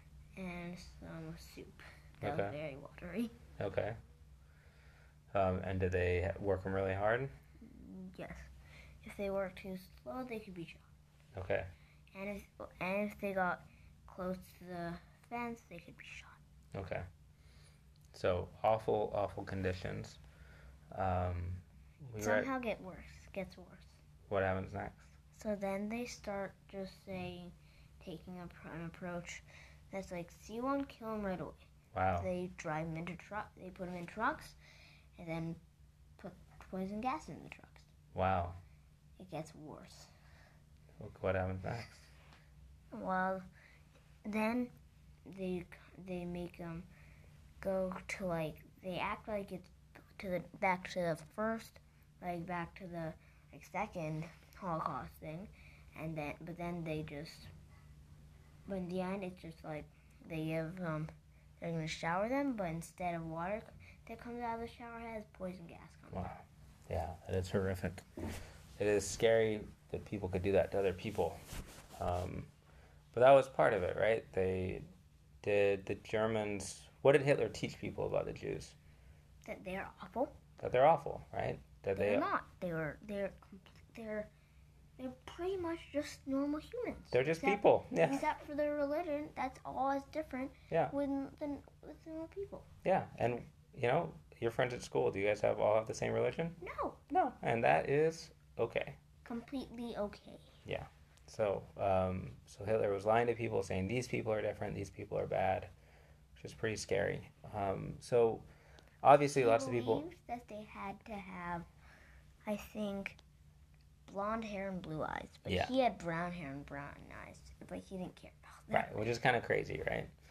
and some soup. That was Okay. very watery. Okay. Um, and did they work them really hard? Yes. If they worked too slow, they could be shot. Okay. And if, and if they got close to the fence, they could be shot. Okay. So awful, awful conditions. Um, we were at- Somehow get worse, gets worse. what happens next? So then they start just saying, taking a, pr- an approach that's like, see one, kill him right away. Wow. They drive them into truck. They put them in trucks, and then put poison gas in the trucks. Wow. It gets worse. Look what happens next? Well, then they they make them go to like they act like it's to the back to the first, like back to the like second Holocaust thing, and then but then they just but in the end it's just like they give um they're gonna shower them but instead of water that comes out of the shower head poison gas comes Wow. Yeah, that is horrific. It is scary that people could do that to other people. Um, but that was part of it, right? They did the Germans. What did Hitler teach people about the Jews? that they are awful That they're awful, right? That they're they not they were they're compl- they're they're pretty much just normal humans they're just Except- people. Yeah, except for their religion that's all that's different Yeah. with, than with normal people yeah. And you know, your friends at school. Do you guys have all have the same religion? no No, and that is okay. completely okay So, um, so Hitler was lying to people, saying these people are different, these people are bad, which is pretty scary. Um, so, obviously, He lots of people. believed that they had to have, I think, blonde hair and blue eyes. But Yeah. he had brown hair and brown eyes. But he didn't care Oh, about that. Right, which is kind of crazy, right?